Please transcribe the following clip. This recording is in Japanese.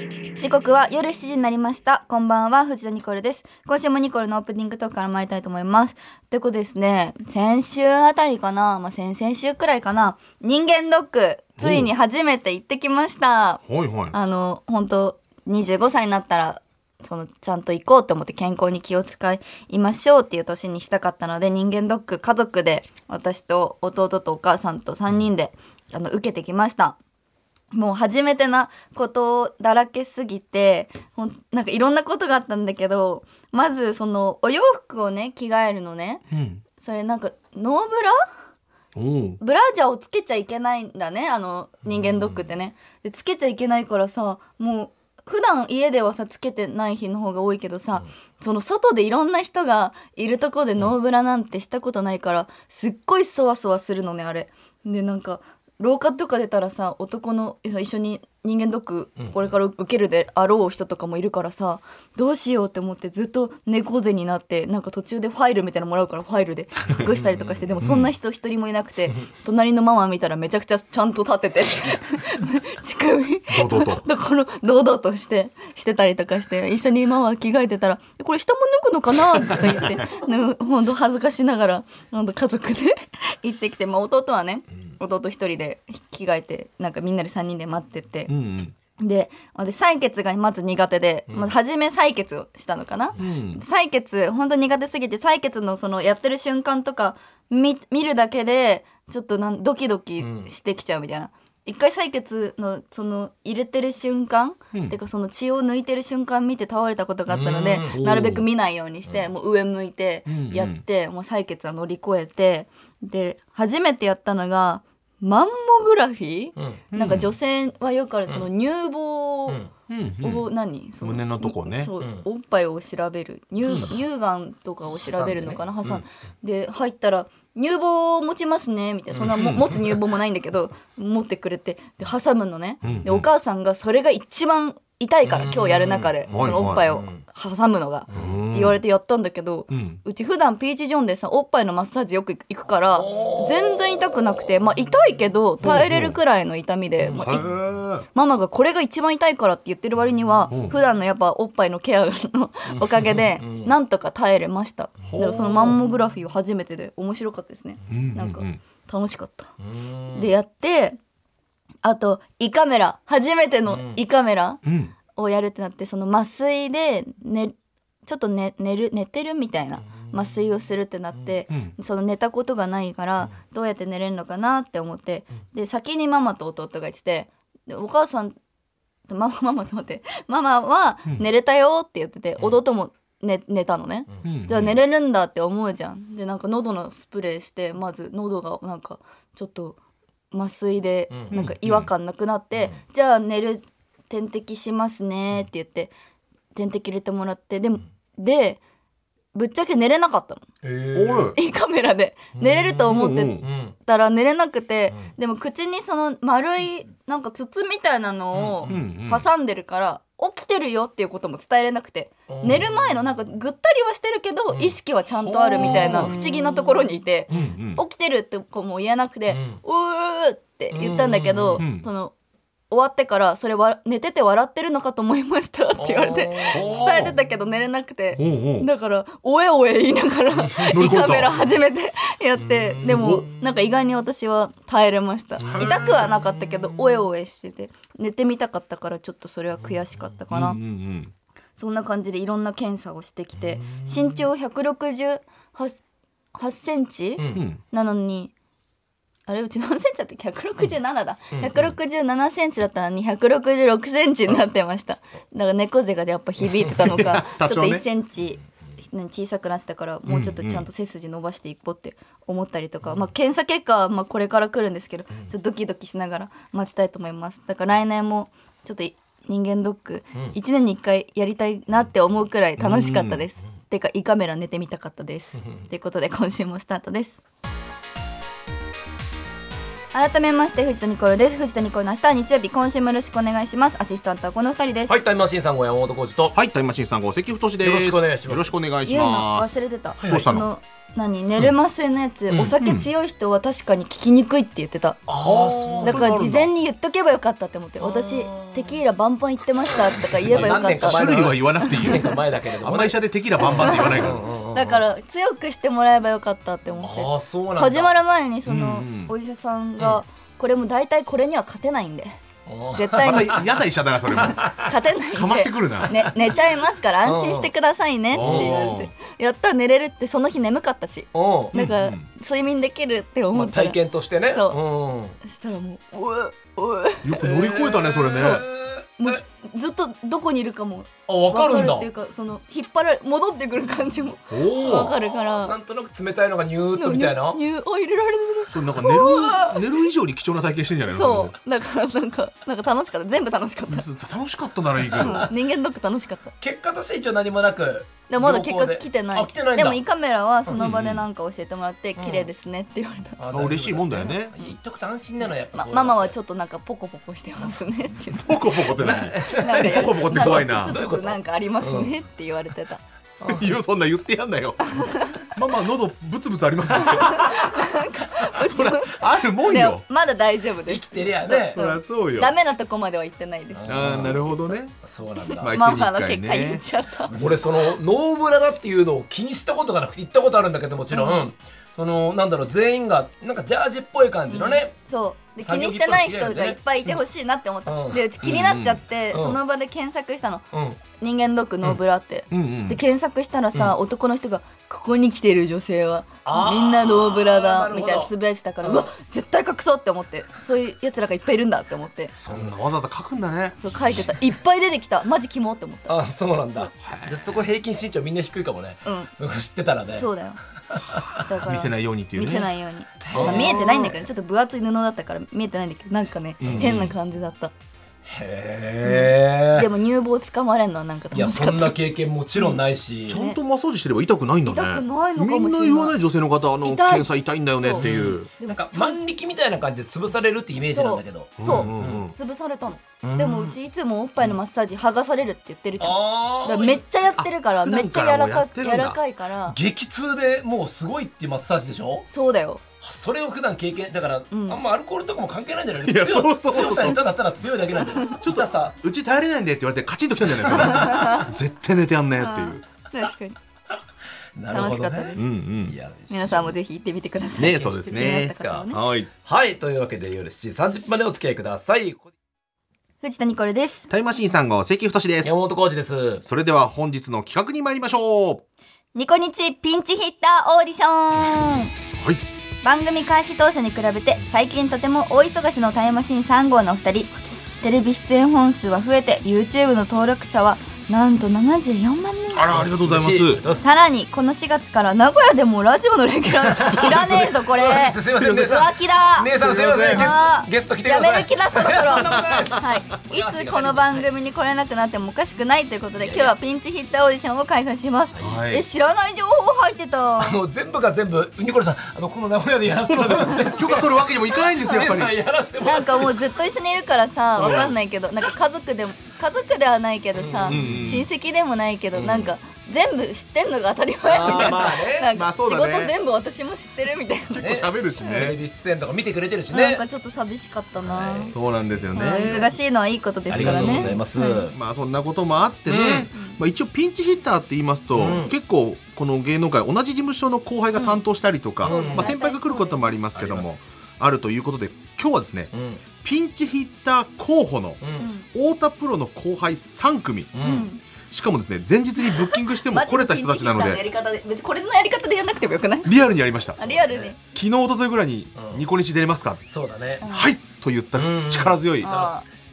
ト時刻は夜7時になりましたこんばんは藤田ニコルです今週もニコルのオープニングトークから参りたいと思いますということでですね先週あたりかなまあ先々週くらいかな人間ドックついに初めて行ってきましたはいはあの本当25歳になったらそのちゃんと行こうと思って健康に気を使いましょうっていう年にしたかったので人間ドック家族で私と弟とお母さんと3人で、あの受けてきましたもう初めてなことだらけすぎてほんなんかいろんなことがあったんだけどまずそのお洋服をね着替えるのねいうんそれなんかノーブラおおブラジャーをつけちゃいけないんだねあの人間ドックってね、でつけちゃいけないからさもう普段家ではさつけてない日の方が多いけどさ、その外でいろんな人がいるとこでノーブラなんてしたことないからすっごいそわそわするのねあれ。でなんか廊下とか出たらさ男のさ一緒に人間ドックこれから受けるであろう人とかもいるからさどうしようって思ってずっと猫背になってなんか途中でファイルみたいなのもらうからファイルで隠したりとかしてでもそんな人一人もいなくて隣のママ見たらめちゃくちゃちゃんと立って て乳首堂々 とだから堂々としてしてたりとかして一緒にママ着替えてたら「これ下も脱ぐのかな?」とか言ってねほんと恥ずかしながらほんと家族で 行ってきて、まあ、弟はね弟一人で着替えてなんかみんなで3人で待っててうんうんで私採血がまず苦手で、まず初め採血をしたのかな。うん採血本当苦手すぎて採血のそのやってる瞬間とか見見るだけでちょっとなんドキドキしてきちゃうみたいな、一回採血のその入れてる瞬間、うんてかその血を抜いてる瞬間見て倒れたことがあったのでうんなるべく見ないようにして、もう上向いてうんやって、もう採血は乗り越えてで初めてやったのがマンモグラフィー、なんか女性はよくあるその乳房、うんうんを何そ胸のとこねそう、うんおっぱいを調べる乳乳がんとかを調べるのかな挟挟んんでで,、ね入ったら「乳房を持ちますね」みたいなそんなも持つ乳房もないんだけど持ってくれてで挟むのね、うんでお母さんがそれが一番痛いから、うん今日やる中で、うんそのおっぱいをうん挟むのが、って言われてやったんだけど、うんうんうち普段ピーチ・ジョンでさおっぱいのマッサージよく行くから全然痛くなくて、まあ、痛いけど耐えれるくらいの痛みで、まあいはママがこれが一番痛いからって言ってる割にはうん普段のやっぱおっぱいのケアの おかげでうんなんとか耐えれましただうからそのマンモグラフィーを初めてで面白かったですねいうんなんかうん楽しかったうんでやってあと胃カメラ初めての胃カメラうんをやるってなってその麻酔で、ね、ちょっと寝寝る寝てるみたいな麻酔をするってなってう、んその寝たことがないからどうやって寝れるのかなって思って、で先にママと弟がいててでお母さんとママママと待って ママはうん寝れたよって言ってて、うん弟も寝寝たのね、うんじゃあ寝れるんだって思うじゃんでなんか喉のスプレーしてまず喉がなんかちょっと麻酔でうんなんか違和感なくなって、じゃあ寝る点滴しますねって言って点滴入れてもらってでもでぶっちゃけ寝れなかったの えおるいいカメラで寝れると思っうてんうんたら寝れなくて、うでも口にその丸いなんか筒みたいなのをうんうん挟んでるから起きてるよっていうことも伝えれなくて、うん寝る前のなんかぐったりはしてるけど、うん意識はちゃんとあるみたいなほう不思議なところにいて、うんうん起きてるって子も言えなくてうん「うー」って言ったんだけど、うんその終わってから「それは寝てて笑ってるのかと思いました」って言われてお伝えてたけど寝れなくておうおうだから「おえおえ」言いながら乗り胃越えたカメラ初めて やってうんですごもっなんか意外に私は耐えれましたん痛くはなかったけどおえおえしてて寝てみたかったからちょっとそれは悔しかったかうなうんんそんな感じでいろんな検査をしてきて身長168センチうんうんうんなのにあれうち何センチだって167だ167センチだったのに166センチになってましただから猫背がやっぱ響いてたの かち多ょっと少ね1センチね小さくなってたからもうちょっとちゃんと背筋伸ばしていこうって思ったりとか、まあ、検査結果はまあこれから来るんですけどちょっとドキドキしながら待ちたいと思いますだから来年もちょっとい人間ドック1年に1回やりたいなって思うくらい楽しかったです、てか胃カメラ寝てみたかったですということで今週もスタートです改めまして藤田ニコルです藤田ニコルの明日は日曜日今週もよろしくお願いしますアシスタントはこの二人です、はい、タイムマシーンさんご山本浩二と。はい、タイムマシーンさんご関太志です。よろしくお願いしますよろしくお願いし言うのま忘れてたす。どうしたあの？の何寝る麻酔のやつ、うんお酒強い人は確かに効きにくいって言ってた、あーあ、そうだそう。から事前に言っとけばよかったって思って私テキーラバンバン行ってましたとか言えばよか何っ年か前た種類は言わなくていいよ何。か前だけれどあもんまね医。者でテキーラバンバンって言わないから。 だから強くしてもらえばよかったって思ってああ、そうなんだ。始まる前にそうんのうんお医者さんがこれも大体これには勝てないんであー。絶 対またに嫌な医者だなそれも。か勝てないんでましてくるな。ね、寝ちゃいますから安心してくださいねって言われてやったら寝れるってその日眠かったしうん。だかうらん睡眠できるってま思あ、ったら、体験としてね。そうん。そしたらもううえうえよく乗り越えたねそれね。もうずっとどこにいるかもあ、わかるんだってい。うかその引っ張られ戻ってくる感じもおわお。かるからなんとなく冷たいのがニューっとみたいな。入入あ入れられるそうなんか寝る寝る以上に貴重な体験してんじゃないの？そうだからなんかなんか楽しかった全部楽しかっうん。楽しかったならいいけた、ど。うん、人間ドック楽しかった結果として一応何もなく。でもまだ結良果好で来てなあい来てないんでだも胃カメラはその場でなんか教えてもらって、綺麗ですねって言われた、ああ嬉しいもんだよ。なるねほ。ど言っとくと安心なのやっぱまそうマだマはちょっとなんかポコポコしてますねって 言ってポコポコってない。なんかポコポコって怖いなんかブツブツなんかありますねって言われてたいいよそんな 言ってやんなよ。ママ喉ブツブツあり ますね。それあるもんでよも。まだ大丈夫で生すきてりゃねそ。りゃそうよ。ダメなとこまでは行ってないですあああなるほどね。そうなんだまあ。ママの結果言っちゃった、俺そのノーブラだっていうのを気にしたことがなくて行ったことあるんだけどもちろん、そのなんだろう全員がなんかジャージっぽい感じのね、そうで気産業にしてない日人本のが時代だよいねっぱいいてほしいなって思った、うんで気になっちゃって、うんうんその場で検索したのうん「人間ドックノーブラ」って、うんうんで。検索したらさ、男の人が「ここに来てる女性はあーみんなノーブラなだ」るほみどたいなつぶやいてたから、ううんわ絶対隠そうって思ってそういうやつらがいっぱいいるんだって思ってそんなわざと書くんだね。そう書いてたいっぱい出てきたマジキモって思っあそうなんだそうじゃあそこ平均身長みんな低いかもねたうんそこ知ってたらねそうだよだから見せないようにっていうね。。見せないいように、まあ見えてないんだけどちょっと分厚い布だったから見えてないんだけどなんかね、うん変な感じだったへでえも乳房掴まれんのはなんかいや楽しかそっんたな経験もちろんないし、ちゃんとマッサージしてれば痛くないんだね。痛くないのかもしれないみんな言わない女性の方あの痛い検査痛いんだよねっていう。でなんもか万力みたいな感じで潰されるってイメージなんだけどそうんんん潰されたの、うんでもうちいつもおっぱいのマッサージ剥がされるって言ってるじゃんだかあらーめっちゃやってるからあめっちゃ柔普段からもらうやかって柔るんだらかいから激痛でもうすごいっていうマッサージでしょそうだよそれを普段経験だから、うんあんまアルコールとかも関係ないんじゃないいや強そうそうそう強さにただただ強いだけなんだよちょっとさうち耐えれないんでって言われてカチンときたんじゃ ないですか絶対寝てやんねっていう。確かになる楽ほしかどったねです、うんうん。いや皆さんもぜひ行ってみてくださいねそうですね気 になった方はねはい。はいというわけで夜7時30分までお付き合いください藤田ニコルですタイムマシーンさん号関太志です山。本浩二ですそれでは本日の企画に参りましょう。ニコニチピンチヒッターオーディションはい。番組開始当初に比べて最近とても大忙しのタイムマシーン3号のお二人テレビ出演本数は増えて YouTube の登録者はなんと74万人あらありがとうございます。ますさらにこの4月から名古屋でもラジオのレギュラー知らねえぞこれそうですすいません姉さん浮気だ姉さんすいませんゲあスーゲスト来てくだやさいめる気だそろそろいや そんなことないですはい、いつこの番組に来れなくなってもおかしくないということで今日はピンチヒッターオーディションを開催します、はいえ知らない情報入ってたあの全部が全部ニコルさんあのこの名古屋でやらせてもらって許可取るわけにもいかないんですよ姉やっさぱんり。やらせてもらなっんてかもうずっと一緒にいるから さわかんないけどなんか家族でも家族ではないけどさ、うんうんうん親戚でもないけど、なんか全部知ってんのが当たり前みたあーいな,、まあねなんまあかそ仕うだ事ね全部私も知ってるみたいな、ね喋るしテレね。ビ出演とか見てくれてるしなんねかちょっと寂しかったな、はいそうなんですよね。忙しいのはいいことであすりかがらとうごねざいますまあそんなこともあってね、まあ、一応ピンチヒッターって言いますと、うん結構この芸能界同じ事務所の後輩が担当したりとか、うんまあ、先輩が来ることもありますけどありも、ますあるということで今日はですねうんピンチヒッター候補のうん太田プロの後輩3組ううんんしかもですね前日にブッキングしてもマジ来れた人たちなのピンチヒでッターのやり方で別にこれのやり方でやんなくてもよくない リアルにやりましたあ昨リアルに、日一昨日ぐらいにう「んニコニチ出れますか?」そうだねはいと言った力強いあー